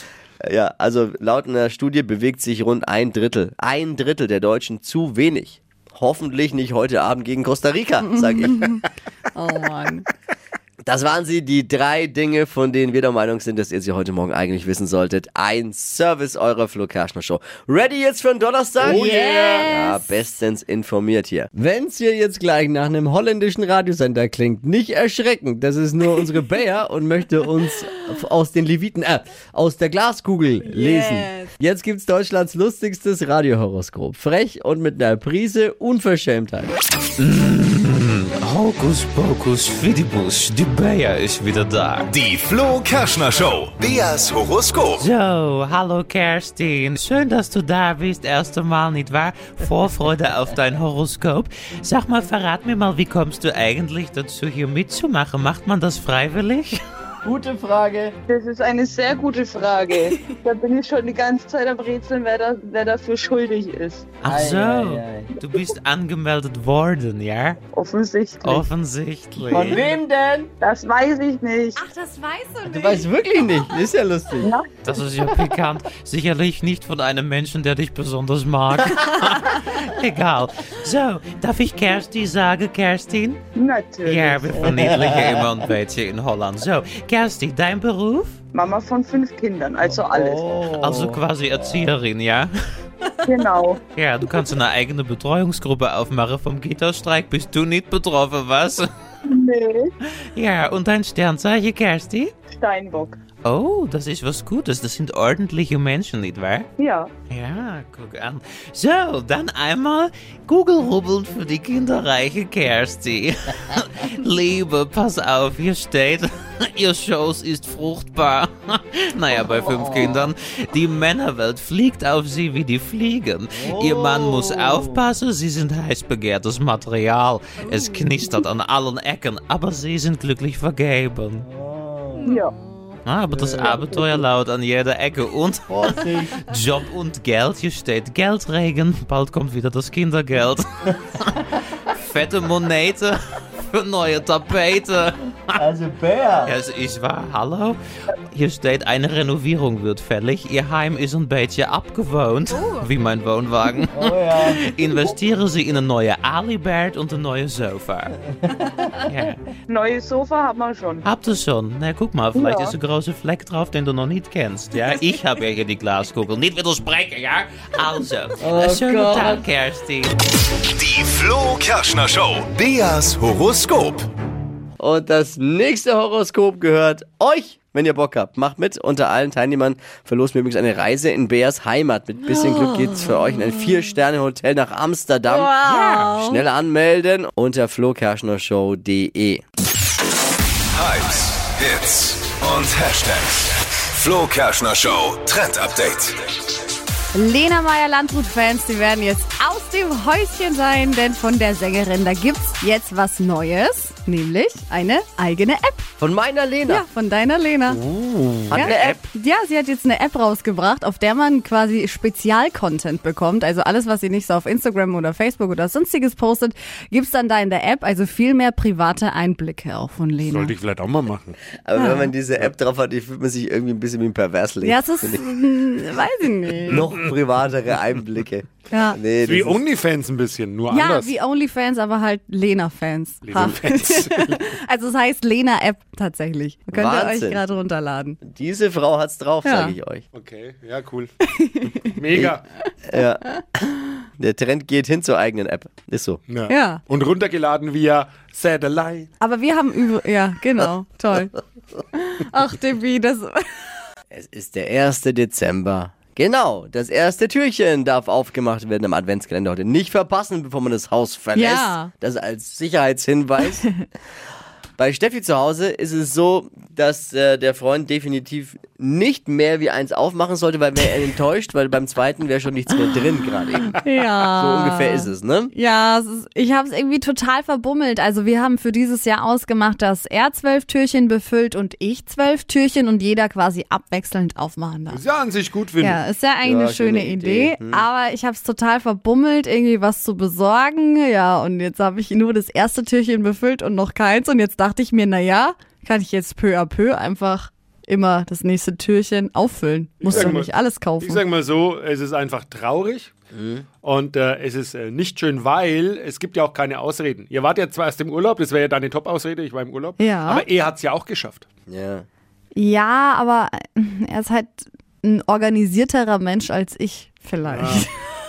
Ja, also laut einer Studie bewegt sich rund ein Drittel, ein Drittel der Deutschen zu wenig. Hoffentlich nicht heute Abend gegen Costa Rica, sage ich. oh Mann. Das waren sie, die drei Dinge, von denen wir der Meinung sind, dass ihr sie heute Morgen eigentlich wissen solltet. Ein Service eurer Flo Kerschner Show. Ready jetzt für einen Donnerstag? Oh yeah. Ja, bestens informiert hier. Wenn's hier jetzt gleich nach einem holländischen Radiosender klingt, nicht erschrecken. Das ist nur unsere Bayer und möchte uns aus den Leviten, äh, aus der Glaskugel lesen. Jetzt gibt's Deutschlands lustigstes Radiohoroskop. Frech und mit einer Prise Unverschämtheit. Hocus pocus fidibus, die Bea ist wieder da. Die Flo Kerschner Show. Beas Horoskop. Zo, hallo Kerstin. Schön, dass du da bist. Erste Mal, nicht wahr? Vorfreude auf dein Horoskop. Sag mal, verrat mir mal, wie kommst du eigentlich dazu, hier mitzumachen? Macht man das freiwillig? Gute Frage. Das ist eine sehr gute Frage. da bin ich schon die ganze Zeit am Rätseln, wer, da, wer dafür schuldig ist. Ach so, Ei, ei, du bist angemeldet worden, ja? Offensichtlich. Offensichtlich. Von wem denn? Das weiß ich nicht. Ach, das weißt du nicht. Du weißt wirklich nicht. Das ist ja lustig. Das ist ja pikant. Sicherlich nicht von einem Menschen, der dich besonders mag. Egal. So, darf ich Kersti sagen, Kerstin? Natürlich. Ja, wir verniedlichen immer ein beetje in Holland. So, Kersti, dein Beruf? Mama von fünf Kindern, also alles. Also quasi Erzieherin, ja? Genau. Ja, du kannst eine eigene Betreuungsgruppe aufmachen vom Kita-Streik. Bist du nicht betroffen, was? Nee. Ja, und dein Sternzeichen, Kersti? Steinbock. Oh, das ist was Gutes. Das sind ordentliche Menschen, nicht wahr? Ja. Ja, guck an. So, dann einmal Google-Rubbeln für die kinderreiche Kersti. Liebe, pass auf, hier steht, ihr Schoß ist fruchtbar. naja, bei fünf Kindern. Die Männerwelt fliegt auf sie wie die Fliegen. Ihr Mann muss aufpassen, sie sind heiß begehrtes Material. Es knistert an allen Ecken, aber sie sind glücklich vergeben. Ja. Ah, aber das Eh, Abenteuer lauert an jeder Ecke und... Vorsicht. Job und Geld. Hier steht Geldregen. Bald kommt wieder das Kindergeld. Fette Monete für neue Tapeten. Also Bär. Ja, es ist wahr. Hallo? Hier steht, eine Renovierung wird fällig. Ihr Heim ist ein beetje abgewohnt. Wie mein Wohnwagen. Oh ja. Investieren Sie in een neue Alibert und een neue Sofa. ja. Neues Sofa haben wir schon. Habt ihr schon? Na, guck mal, vielleicht Ja. ist ein großer Fleck drauf, den du noch nicht kennst. Ja, ich habe ja hier die Glaskugel. Nicht widersprechen, ja? Also, oh schönen Gott. Tag, Kerstin. Die Flo Kerschner Show. Beas Horoskop. Und das nächste Horoskop gehört euch, wenn ihr Bock habt. Macht mit. Unter allen Teilnehmern verlosen wir übrigens eine Reise in Beas Heimat. Mit bisschen Glück geht's für euch in ein Vier-Sterne-Hotel nach Amsterdam. Wow. Schnell anmelden unter flokerschnershow.de. Hypes, Hits und Hashtags. Flo Kerschner Show Trend Update. Lena Meyer Landrut-Fans, die werden jetzt aus dem Häuschen sein, denn von der Sängerin, da gibt's jetzt was Neues, nämlich eine eigene App. Von meiner Lena. Ja, von deiner Lena. Hat Ja. Oh. eine App. Ja, sie hat jetzt eine App rausgebracht, auf der man quasi Spezialcontent bekommt. Also alles, was sie nicht so auf Instagram oder Facebook oder sonstiges postet, gibt's dann da in der App. Also viel mehr private Einblicke auch von Lena. Sollte ich vielleicht auch mal machen. Aber wenn man diese App drauf hat, ich fühlt man sich irgendwie ein bisschen wie ein Perversling. ja, es ist, mm, weiß ich nicht. Noch privatere Einblicke. Ja. Nee, Ist Wie das ist- Onlyfans ein bisschen, nur Ja, anders. wie OnlyFans, aber halt Lena-Fans. Ha. Lena-Fans. also es heißt Lena-App tatsächlich. Könnt ihr Wahnsinn. euch gerade runterladen. diese Frau hat's drauf, Ja. sage ich euch. Okay, ja, cool. Mega. Der Trend geht hin zur eigenen App. Ist so. Ja. Und runtergeladen via Satellite. Aber wir haben über... Ja, genau. Toll. Ach, Debbie, das... Es ist der 1. Dezember. Genau, das erste Türchen darf aufgemacht werden im Adventskalender heute. Nicht verpassen, bevor man das Haus verlässt. Ja. Das als Sicherheitshinweis. Bei Steffi zu Hause ist es so, dass äh, der Freund definitiv nicht mehr wie eins aufmachen sollte, weil wäre er enttäuscht, weil beim zweiten wäre schon nichts mehr drin gerade eben. Ja. So ungefähr ist es, ne? Ja, es ist, ich habe es irgendwie total verbummelt. Also wir haben für dieses Jahr ausgemacht, dass er zwölf Türchen befüllt und ich zwölf Türchen und jeder quasi abwechselnd aufmachen darf. Ist ja an sich gut, finde Ja, ist ja eigentlich Ja, eine schöne, schöne Idee, Idee. Mhm. aber ich habe es total verbummelt, irgendwie was zu besorgen. Ja, und jetzt habe ich nur das erste Türchen befüllt und noch keins. Und jetzt dachte ich mir, na ja, kann ich jetzt peu à peu einfach immer das nächste Türchen auffüllen. Muss sag doch mal- nicht alles kaufen. Ich sag mal so, es ist einfach traurig. Und äh, es ist äh, nicht schön, weil es gibt ja auch keine Ausreden. Ihr wart ja zwar erst im Urlaub, das wäre ja deine Top-Ausrede, ich war im Urlaub. Ja. Aber er hat es ja auch geschafft. Ja. Ja, aber er ist halt ein organisierterer Mensch als ich Ah, vielleicht.